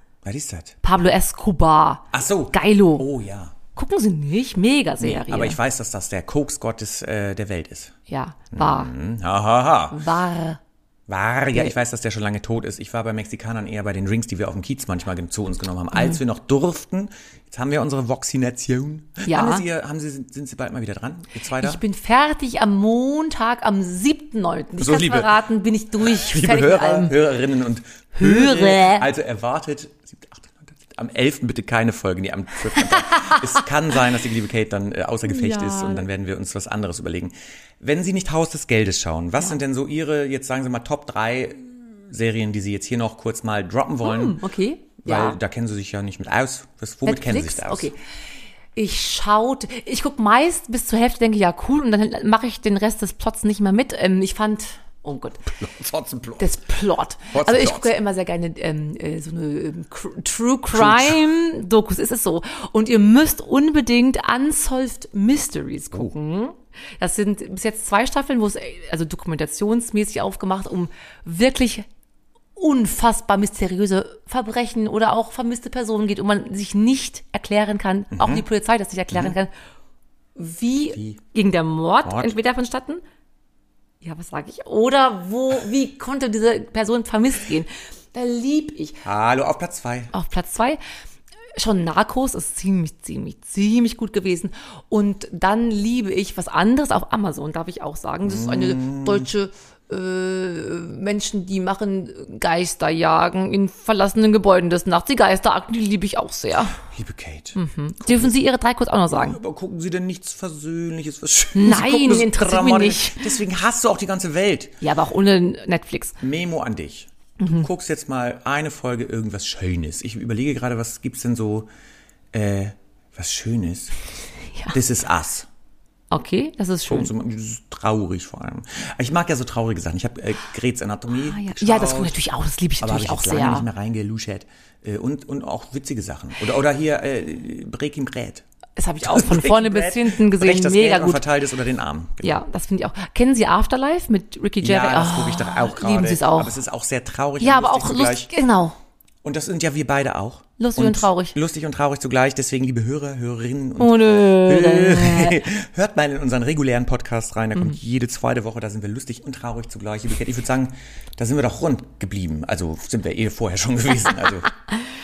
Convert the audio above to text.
Was ist das? Pablo Escobar. Ach so. Geilo. Oh ja. Gucken Sie nicht? Mega-Serie. Aber ich weiß, dass das der Koksgott des, äh, der Welt ist. ja, war. Hm, Ha, ha, ha. War. War, ja, ich weiß, dass der schon lange tot ist. Ich war bei Mexikanern eher bei den Drinks, die wir auf dem Kiez manchmal gen- zu uns genommen haben, Mhm. als wir noch durften. Jetzt haben wir unsere Vaccination. Ja. Haben Sie, haben Sie, sind sind Sie bald mal wieder dran? Ihr Zweiter? Ich bin fertig am Montag, am 7.9. Ich So, kann's liebe- verraten, bin ich durch. Liebe fertig mit Hörer, allem. Hörerinnen und Hörer. Hörer. Also erwartet, siebte, achte, neunte, siebte, am 11. bitte keine Folge, nee, am 12. es kann sein, dass die liebe Kate dann äh, außer Gefecht Ja. ist und dann werden wir uns was anderes überlegen. Wenn Sie nicht Haus des Geldes schauen, was sind denn so Ihre, jetzt sagen Sie mal, Top 3 Serien, die Sie jetzt hier noch kurz mal droppen wollen? Hm, okay. Weil ja. da kennen Sie sich ja nicht mit aus. Was, womit kennen Sie sich da aus? Okay. Ich schaute, ich guck meist bis zur Hälfte, denke, ja, cool, und dann mache ich den Rest des Plots nicht mehr mit. Ähm, ich fand, oh Gott, Fotzenplot. das Plot. What's also ich Plot? gucke ja immer sehr gerne ähm, äh, so eine ähm, Cr- True Crime Dokus, ist es so. Und ihr müsst unbedingt Unsolved Mysteries Oh. gucken. Das sind bis jetzt zwei Staffeln, wo es äh, also dokumentationsmäßig aufgemacht, um wirklich unfassbar mysteriöse Verbrechen oder auch vermisste Personen geht und man sich nicht erklären kann, auch die Polizei das nicht erklären kann, wie, Mhm. Wie? ging der Mord, Mord? entweder vonstatten, ja, was sage ich, oder wo, wie konnte diese Person vermisst gehen? Da lieb ich. Hallo, auf Platz 2. Auf Platz zwei schon Narcos ist ziemlich, ziemlich, ziemlich gut gewesen. Und dann liebe ich was anderes auf Amazon, darf ich auch sagen. Das ist eine Mm. deutsche äh, Menschen, die machen Geisterjagen in verlassenen Gebäuden des Nachts. Die Geisterakten, die liebe ich auch sehr. Liebe Kate. Hm. Dürfen Sie Ihre drei kurz auch noch sagen? Aber gucken Sie denn nichts Versöhnliches, was Schönes? Nein, Sie gucken das interessiert mich Dramatische. Deswegen hasst du auch die ganze Welt. Ja, aber auch ohne Netflix. Memo an dich. Mhm. Du guckst jetzt mal eine Folge irgendwas Schönes. Ich überlege gerade, was gibt's denn so, äh, was Schönes? Ja. This is Us. Okay, das ist schön. Und so, das ist traurig vor allem. Aber Ich mag ja so traurige Sachen. Ich habe äh, Grets Anatomie. Ah, ja. geschaut, ja, das gucke ich natürlich auch. Das liebe ich aber hab natürlich ich jetzt auch lange nicht sehr. mehr reingeluschert. Äh, und, und auch witzige Sachen. Oder, oder hier äh, Breaking Bread. Das habe ich auch von Breaking vorne Bread, bis hinten gesehen. brecht das Mega Geld Und gut. verteilt es unter den Armen. Ja, das finde ich auch. Kennen Sie Afterlife mit Ricky Ja, Gervais? das gucke ich doch auch gerade. Ah, Lieben Sie es auch. Aber es ist auch sehr traurig. ja, und aber auch lustig zugleich. lustig. Genau. Und das sind ja wir beide auch. Lustig und traurig. Lustig und traurig zugleich. Deswegen, liebe Hörer, Hörerinnen und Und, äh, Hört mal in unseren regulären Podcast rein, da kommt Mhm. jede zweite Woche, da sind wir lustig und traurig zugleich. Liebe Kat, ich würde sagen, da sind wir doch rund geblieben. Also sind wir eh vorher schon gewesen. Also